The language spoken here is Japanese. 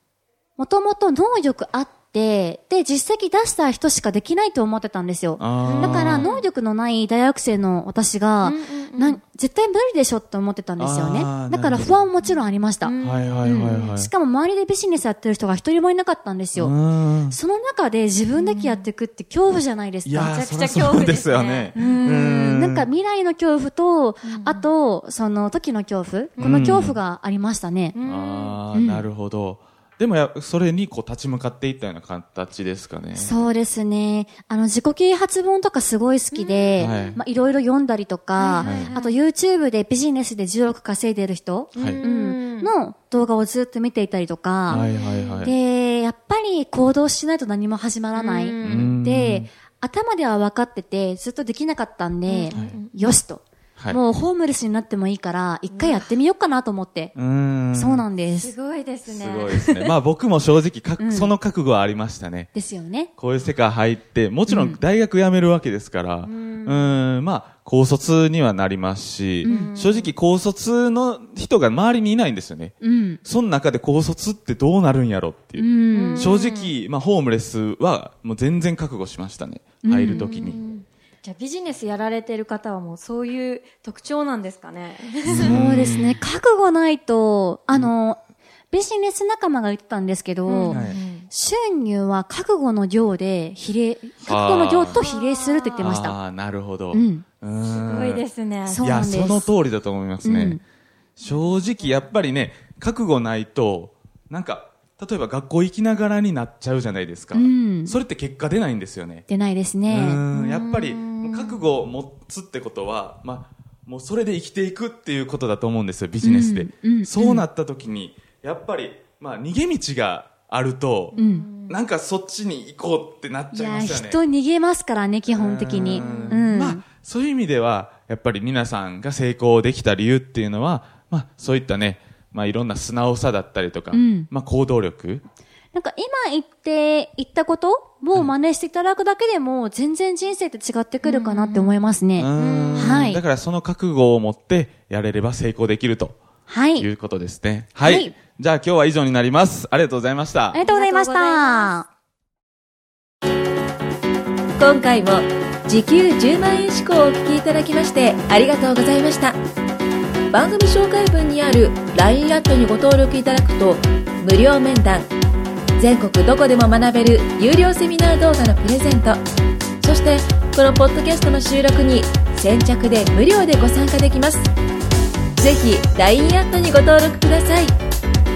もともと能力あって、で、実績出した人しかできないと思ってたんですよ。あーだから、能力のない大学生の私が、なん絶対無理でしょって思ってたんですよあーね。だかなるらほど不安ももちろんありました。はいはいはいはい。しかも周りでビジネスやってる人が一人もいなかったんですよ。うんその中で自分だけやっていくって恐怖じゃないですいか。やー、めちそゃくりちゃゃ恐そう怖でですすよねね。うんなんかう未来の恐怖と、あと、その時の恐怖、この恐怖がありましたね。ああ、なるほど。でもや、それにこう立ち向かっていったような形ですかね。そうですね。あの、自己啓発本とかすごい好きで、はいまあ、いろいろ読んだりとか、あと YouTube でビジネスで10億稼いでる人、はい。うんの動画をずっと見ていたりとか、はいはいはい。で、やっぱり行動しないと何も始まらない。んで、頭では分かってて、ずっとできなかったんで、よしと。はい、もうホームレスになってもいいから、一回やってみようかなと思って。うん。そうなんです。すごいですね。すごいですね。まあ僕も正直か、その覚悟はありましたね。ですよね。こういう世界入って、もちろん大学辞めるわけですから、うん、んまあ、高卒にはなりますし、正直高卒の人が周りにいないんですよね。うん。その中で高卒ってどうなるんやろっていうう。ん。正直、まあ、ホームレスはもう全然覚悟しましたね。入るときに。じゃあビジネスやられてる方はもうそういう特徴なんですかね。 そうですね。覚悟ないと、あの、ビジネス仲間が言ってたんですけど、はい収入は覚悟の量で比例、覚悟の量と比例するって言ってました。ああ、なるほど。うん。うんすごいですね。そういなや、んでそすの通りだと思いますね。うん正直、やっぱりね、覚悟ないと、なんか、例えば学校行きながらになっちゃうじゃないですか。うんそれって結果出ないんですよね。出ないですうね。んやっぱり、もう覚悟を持つってことは、まあ、もうそれで生きていくっていうことだと思うんですよ、ビジネスで。うんうんそうなった時に、やっぱり、まあ、逃げ道があると、うん。なんかそっちに行こうってなっいちゃいや、ますよね。人逃げますからね、基本的に。ううんん。まあ、そういう意味では、やっぱり皆さんが成功できた理由っていうのは、まあ、そういったね、まあ、いろんな素直さだったりとか、うんまあ、行動力。なんか今言って、言ったことを真似していただくだけでも、全然人生って違ってくるかなって思いますね。うんはいだ。から、その覚悟を持って、やれれば成功できるとはいい。うことですね。はい。はいじゃあ、今日は以上になります。ありがとうございました。ありがとうございました。今回も時給10万円志向をお聞きいただきましてありがとうございました番組紹介文にある LINE アットにご登録いただくと無料面談全国どこでも学べる有料セミナー動画のプレゼントそしてこのポッドキャストの収録に先着で無料でご参加できますぜひ LINE アットにご登録ください